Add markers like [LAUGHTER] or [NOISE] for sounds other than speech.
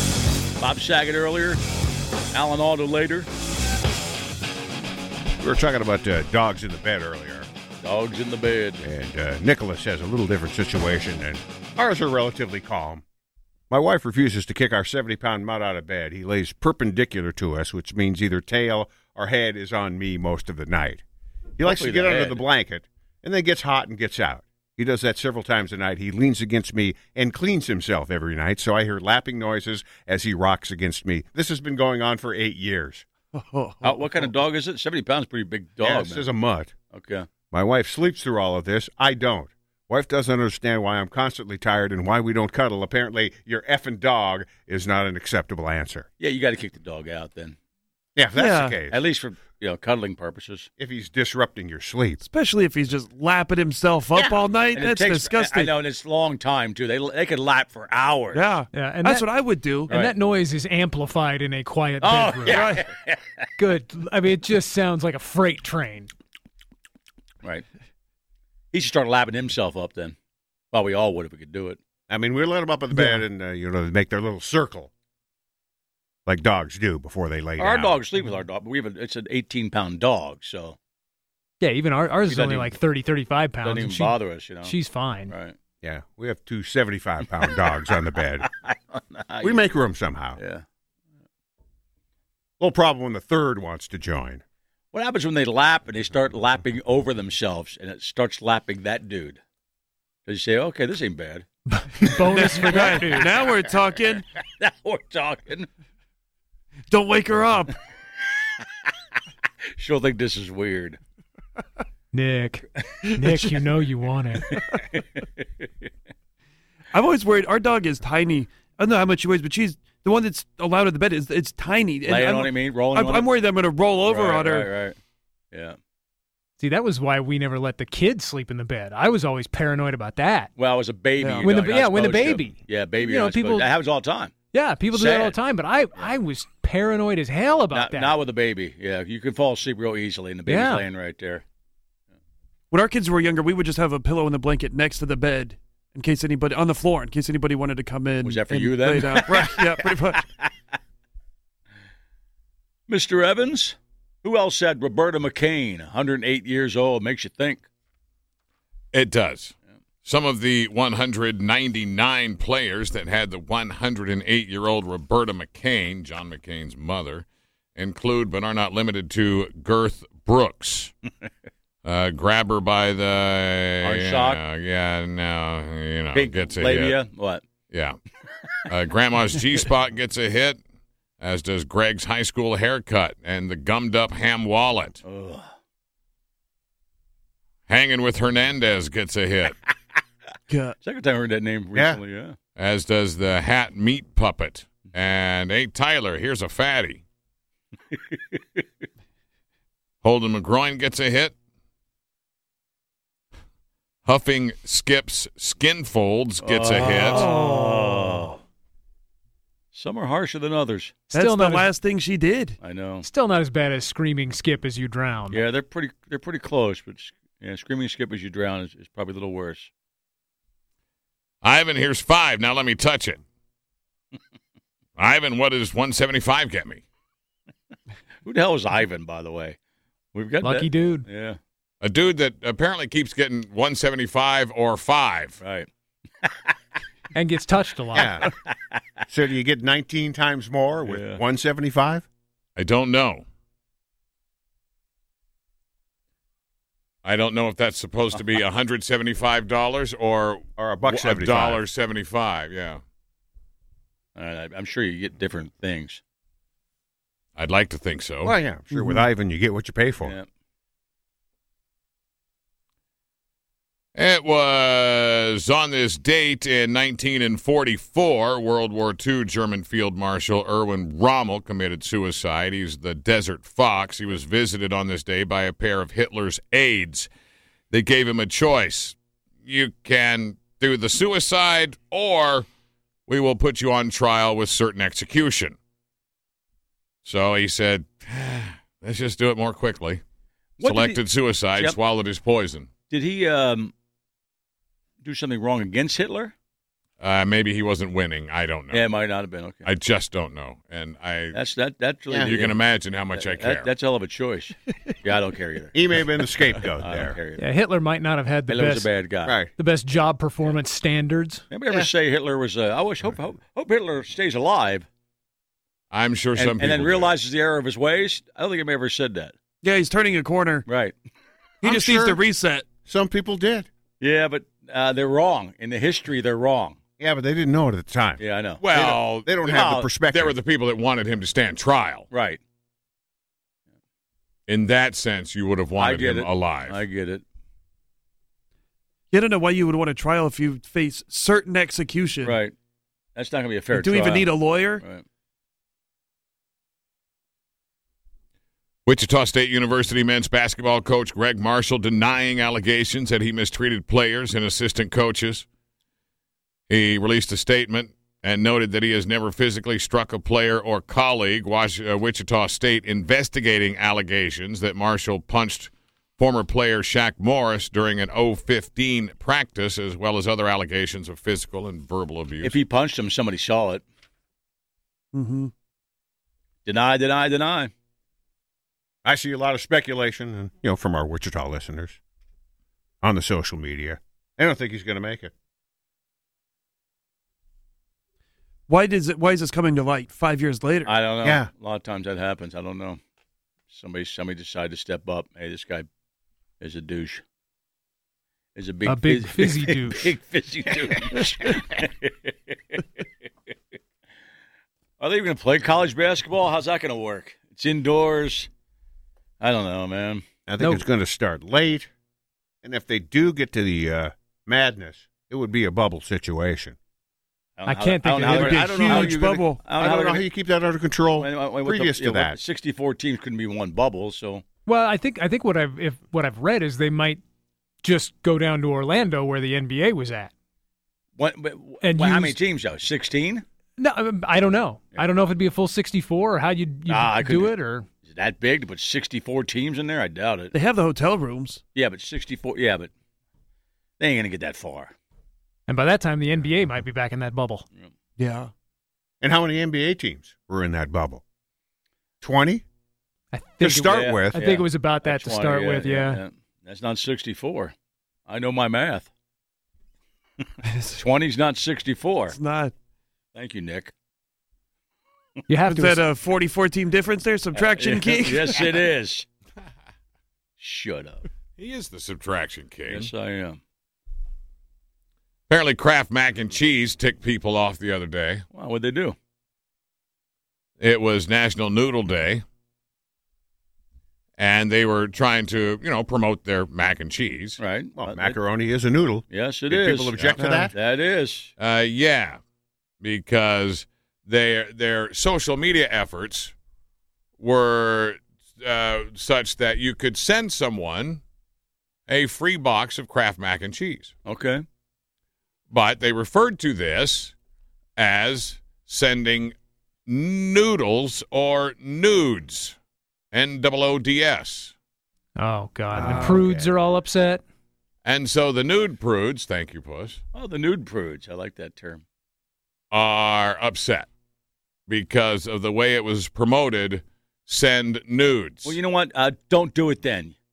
Bob Saget earlier, Alan Alda later. We were talking about uh, dogs in the bed earlier, Dogs in the bed. and uh, Nicholas has a little different situation, and ours are relatively calm. My wife refuses to kick our 70 pound mutt out of bed. He lays perpendicular to us, which means either tail or head is on me most of the night. He likes to Hopefully get the under head. the blanket and then gets hot and gets out. He does that several times a night. He leans against me and cleans himself every night, so I hear lapping noises as he rocks against me. This has been going on for eight years. How- what kind of dog is it? 70 pounds, pretty big dog. Yeah, this man. is a mutt. okay. My wife sleeps through all of this. I don't. Wife doesn't understand why I'm constantly tired and why we don't cuddle. Apparently, your effing dog is not an acceptable answer. Yeah, you got to kick the dog out then, Yeah, if that's Yeah. the case. at least for you know cuddling purposes. if he's disrupting your sleep. [LAUGHS] Especially if he's just lapping himself up all night. And it That's takes- disgusting. I, I know, and it's a long time too. They they could lap for hours. Yeah. Yeah, and That's that- what I would do. Right. And that noise is amplified in a quiet Oh bedroom. yeah. Right. Good. I mean, it just sounds like a freight train. Right. He should start lapping himself up then. Well, we all would if we could do it. I mean, we let them up in the bed and, uh, you know, they make their little circle like dogs do before they lay Our down. dogs sleep with our dog. but We have a, it's an 18 pound dog, so Yeah, even our, ours is doesn't only even- like 30, 35 it pounds. doesn't and even she- bother us, you know. She's fine. right. Yeah, we have two 75 pound dogs on the bed. [LAUGHS] I don't know how We you- make room somehow. Yeah. Little problem when the third wants to join. What happens when they lap and they start lapping over themselves and it starts lapping that dude? Does you say, okay, this ain't bad? [LAUGHS] [LAUGHS] Bonus for Right. that dude. Now we're talking. now we're talking. Don't wake her up. She'll think this is weird. [LAUGHS] Nick. Nick, you know you want it. I'm always worried. Our dog is tiny. I don't know how much she weighs, but she's the one that's allowed in the bed. Is it's tiny. And Laying I'm, on him, mean rolling I'm, on I'm him. worried that I'm going to roll over Right, on her. Right, right. Yeah. [LAUGHS] See, that was why we never let the kids sleep in the bed. I was always paranoid about that. Well, as a baby, Yeah. you When the- know, you're not yeah, when the supposed to. baby. yeah, baby, You you're know, not supposed- people- that happens all the time. Yeah, people do that all Sad. the time, but I, I was paranoid as hell about Not, that. not with a baby. Yeah, you can fall asleep real easily, and the baby's Yeah. laying right there. When our kids were younger, we would just have a pillow and a blanket next to the bed in case anybody on the floor in case anybody wanted to come in. Was that for and you then? lay [LAUGHS] down. right. Yeah. Pretty much. Mr. Evans, who else said Roberta McCain, 108 years old, makes you think? It does. Some of the 199 players that had the 108 year old Roberta McCain, John McCain's mother, include but are not limited to Girth Brooks. [LAUGHS] Uh, grab her by the Hard yeah, sock? yeah, no, you know, Big Oh, gets a labia. hit. What? Yeah, [LAUGHS] uh, Grandma's G spot gets a hit, as does Greg's high school haircut and the gummed up ham wallet. Ugh. Hanging with Hernandez gets a hit. Yeah. Second time I heard that name Yeah. recently. Yeah. as does the hat meat puppet. And hey, Tyler, here's a fatty. Holden McGroin gets a hit. Huffing Skips Skin Folds gets a hit. Oh. Some are harsher than others. That's Still the not as- last thing she did. I know. Still not as bad as screaming skip as you drown. Yeah, they're pretty. They're pretty close, but s- yeah, screaming skip as you drown is, is probably a little worse. Ivan, here's five. Now let me touch it. Ivan, what does 175 get me? Who the hell is Ivan, by the way? We've got Lucky that- dude. Yeah, A dude that apparently keeps getting 175 or five. right. And gets touched a lot. [LAUGHS] Yeah. so do you get 19 times more with Yeah. 175? I don't know. I don't know if that's supposed [LAUGHS] to be $175 or Or a buck w- seventy-five. dollar 75, yeah. All right, I- I'm sure you get different things. I'd like to think so. Well, yeah, I'm sure. With Ivan, you get what you pay for. Yeah. It was on this date in 1944, World War II German Field Marshal Erwin Rommel committed suicide. He's the Desert Fox. He was visited on this day by a pair of Hitler's aides. They gave him a choice. You can do the suicide, or we will put you on trial with certain "Ah, execution. So he said, let's just do it more quickly. What did Selected suicide, Yep. swallowed his poison. Did he um, do something wrong against Hitler? Uh, maybe he wasn't winning. I don't know. Yeah, it might not have been. Okay, I just don't know. And I, that's that. That's really you can imagine how much I that, care. that's a hell of a [LAUGHS] choice. yeah, I don't care either. He may have been the scapegoat [LAUGHS] I don't there. care either. Yeah, Hitler might not have had the Hitler was best a bad guy. Right. the best job performance standards. Anybody ever say Hitler was? Uh, I always hope, hope hope Hitler stays alive I'm sure and, some and people then do. realizes the error of his ways. I don't think I've ever said that. Yeah, he's turning a corner. Right. He I'm just needs sure- to reset. Some people did. Yeah, but uh, they're wrong in the history. They're wrong. Yeah, but they didn't know it at the time. Yeah, I know. Well, They don't have Well, the perspective. there were the people that wanted him to stand trial. Right. In that sense, you would have I wanted get him it. alive. I get it. You don't know why you would want a trial if you face certain execution. Right. That's not going to be a fair. You do you even need a lawyer? Right. Wichita State University men's basketball coach Greg Marshall denying allegations that he mistreated players and assistant coaches. He released a statement and noted that he has never physically struck a player or colleague. Wash- uh, Wichita State investigating allegations that Marshall punched former player Shaq Morris during an 015 practice, as well as other allegations of physical and verbal abuse. If he punched him, somebody saw it. Mm-hmm. Deny, deny, deny. I see a lot of speculation, and you know, from our Wichita listeners on the social media. I don't think he's going to make it. Why does it? Why is this coming to light five years later? I don't know. Yeah. A lot of times that happens. I don't know. Somebody, somebody decided to step up. Hey, this guy is a douche. Is a big, A big fizz- [LAUGHS] fizzy douche. Big fizzy douche. [LAUGHS] Are they even going to play college basketball? How's that going to work? It's indoors. I don't know, man. I think No. it's going to start late, and if they do get to the uh, madness, it would be a bubble situation. don't know I how- can't don't think know of how it. they're- It'd I be don't a know how huge you're gonna- bubble. I don't know how they're you keep that under control gonna- I- I- what the- previous yeah, to what- that. 64 teams couldn't be one bubble, so Well, I think I think what I've if what I've read is they might just go down to Orlando where the NBA was at. What, but, And well, how used- many teams though? Sixteen? No, I- I don't know. I don't know if it'd be a full 64 or how you'd, you'd Nah, Ah, I couldn't do do- it or Is it that big to put sixty-four teams in there? I doubt it. they have the hotel rooms. Yeah, but sixty-four. Yeah, but they ain't gonna get that far. and by that time the NBA might be back in that bubble. [LAUGHS] Yeah. and how many NBA teams were in that bubble? Twenty. I think To it- start Yeah, with- I think it was about that to 20, start with, yeah. That's not sixty-four. I know my math. Twenty's not sixty-four. It's not. Thank you, Nick. You have Is to that a 44 team difference [LAUGHS] there? Subtraction [LAUGHS] key? yes, [LAUGHS] it is. Shut up. he is the subtraction king. Yes, I am. Apparently, Kraft mac and cheese ticked people off the other day. Wow, what'd they do? It was National Noodle Day, and they were trying to, you know, promote their mac and cheese. Right. Well, Uh, macaroni is a noodle. Yes, it Did is. Uh-huh. people object to that? That is. Uh, yeah, because their their social media efforts were uh, such that you could send someone a free box of Kraft mac and cheese. Okay. but they referred to this as sending noodles or nudes. N double O D S. Oh god, the Oh, prudes yeah. are all upset. And so the nude prudes, thank you, Puss, Oh, the nude prudes. I like that term. are upset because of the way it was promoted send nudes. Well, you know what? Uh, don't do it then.